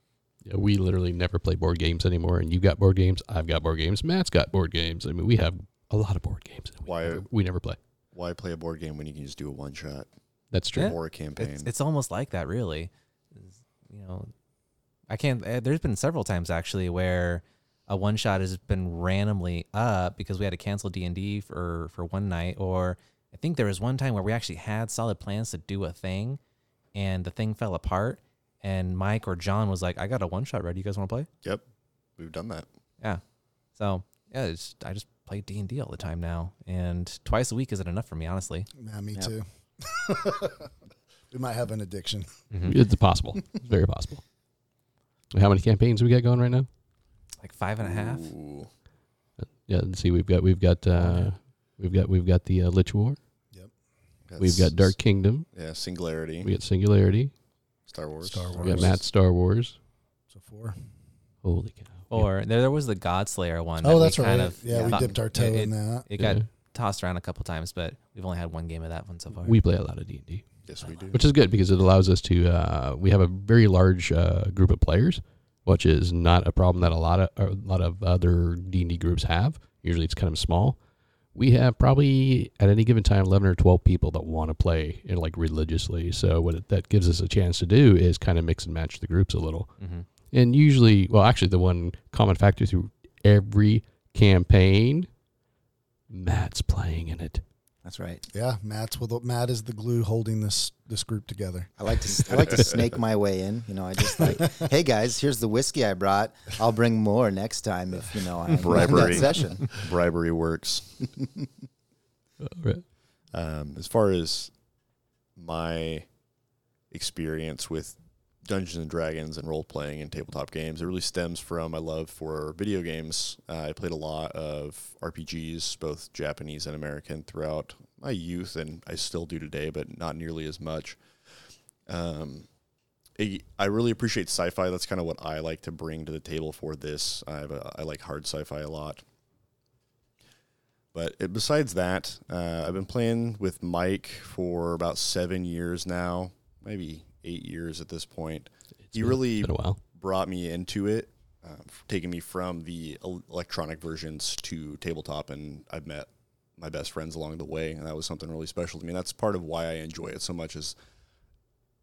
Yeah, we literally never play board games anymore. And you got board games. I've got board games. Matt's got board games. I mean, we have a lot of board games. we Why- never- we never play. Why play a board game when you can just do a one shot That's true. Yeah. or a campaign? It's, it's almost like that, really. You know, I can't. Uh, there's been several times actually where a one shot has been randomly up because we had to cancel D and D for for one night, or I think there was one time where we actually had solid plans to do a thing, and the thing fell apart. And Mike or John was like, "I got a one shot ready. You guys want to play?" yep, we've done that. Yeah. So yeah, it's, I just play D and D all the time now, and twice a week isn't enough for me, honestly. Yeah, me Yep. too. we might have an addiction. It's possible. it's very possible. How many campaigns we got going right now? Like five and a half. Ooh. Yeah, let's see. We've got we've got uh, we've got we've got the uh, Lich War. Yep. We've got Dark Kingdom. Yeah, Singularity, We got Singularity. Star Wars. Star Wars. We got Matt Star Wars. So four. Holy cow! Or there, there was the Godslayer one. Oh, that that's right. kind of yeah, we dipped our toe it, in that. It Yeah. got tossed around a couple times, but we've only had one game of that one so far. We play a lot of D and D. Yes, we do. which is good because it allows us to uh, we have a very large uh, group of players which is not a problem that a lot of a lot of other D&D groups have usually it's kind of small we have probably at any given time 11 or 12 people that want to play you know, like religiously so what it, that gives us a chance to do is kind of mix and match the groups a little hmm and usually well actually the one common factor through every campaign Matt's playing in it That's right. Yeah, Matt's with Matt is the glue holding this this group together. I like to I like to snake my way in. You know, I just like, hey guys, here's the whiskey I brought. I'll bring more next time if you know I Bribery. that session. Bribery works. right. Um, as far as my experience with Dungeons and Dragons and role playing and tabletop games, it really stems from my love for video games. Uh, I played a lot of RPGs, both Japanese and American, throughout my youth, and I still do today, but not nearly as much. Um, I I really appreciate sci-fi. That's kind of what I like to bring to the table for this. I have a, I like hard sci-fi a lot. But it, besides that, uh, I've been playing with Mike for about seven years now, maybe eight years at this point. It's He been- really been brought me into it, uh, taking me from the electronic versions to tabletop, and I've met my best friends along the way, and that was something really special to me. And that's part of why I enjoy it so much is